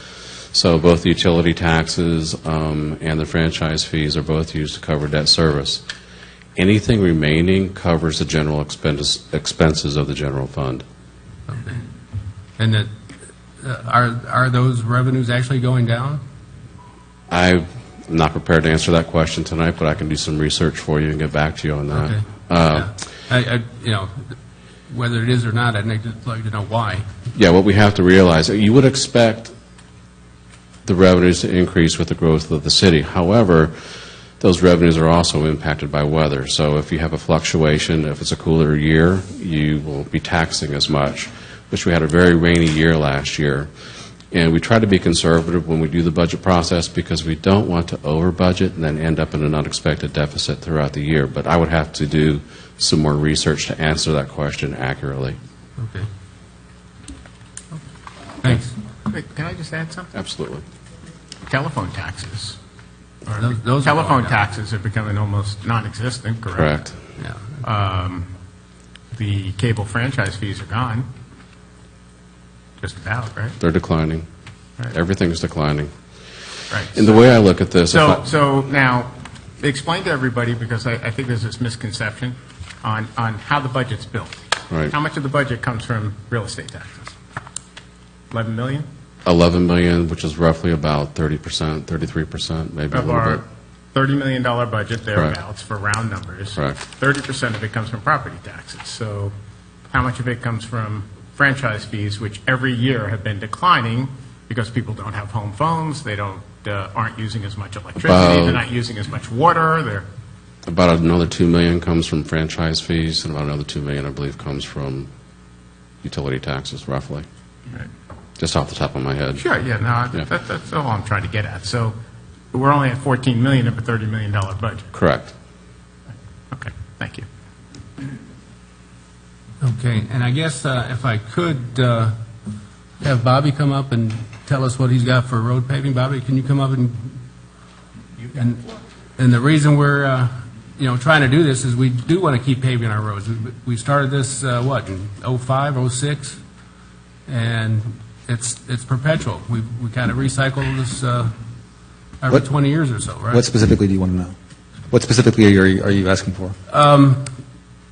So both the utility taxes um, and the franchise fees are both used to cover debt service. Anything remaining covers the general expendis- expenses of the general fund. And that, uh, are, are those revenues actually going down? I'm not prepared to answer that question tonight, but I can do some research for you and get back to you on that. Okay. Uh, I, I, you know, whether it is or not, I'd like to- like to know why. Yeah, what we have to realize, you would expect the revenues to increase with the growth of the city. However, those revenues are also impacted by weather. So if you have a fluctuation, if it's a cooler year, you will be taxing as much, which we had a very rainy year last year. And we try to be conservative when we do the budget process because we don't want to over-budget and then end up in an unexpected deficit throughout the year. But I would have to do some more research to answer that question accurately. Okay. Thanks. Wait, Can I just add something? Absolutely. Telephone taxes. Or those- those are going Telephone down. taxes are becoming almost non-existent, correct? Um, Correct. Yeah. The cable franchise fees are gone, just about, right? They're declining. Right. Everything's declining. Right. And the way I look at this, if So, I- so now, explain to everybody, because I, I think there's this misconception on, on how the budget's built. Right. How much of the budget comes from real estate taxes? 11 million 11 million, which is roughly about 30%, 33%, maybe a of little bit. our $30 million budget thereabouts for round numbers. Correct. 30% of it comes from property taxes. So how much of it comes from franchise fees, which every year have been declining because people don't have home phones, they don't, uh, aren't using as much electricity, they're About- not using as much water, they're, About another 2 million comes from franchise fees, and about another 2 million, I believe, comes from utility taxes, roughly. Just off the top of my head. Sure, yeah, no, Yeah. I- that- that's all I'm trying to get at. So we're only at 14 million of a $30 million budget. Correct. Okay, thank you. Okay, and I guess uh, if I could uh, have Bobby come up and tell us what he's got for road paving. Bobby, can you come up and, and, and the reason we're, uh, you know, trying to do this is we do want to keep paving our roads. We- We started this, uh, what, in '05, '06? And it's, it's perpetual. We, we kind of recycle this uh, every What- 20 years or so, right? What specifically do you want to know? What specifically are you, are you asking for?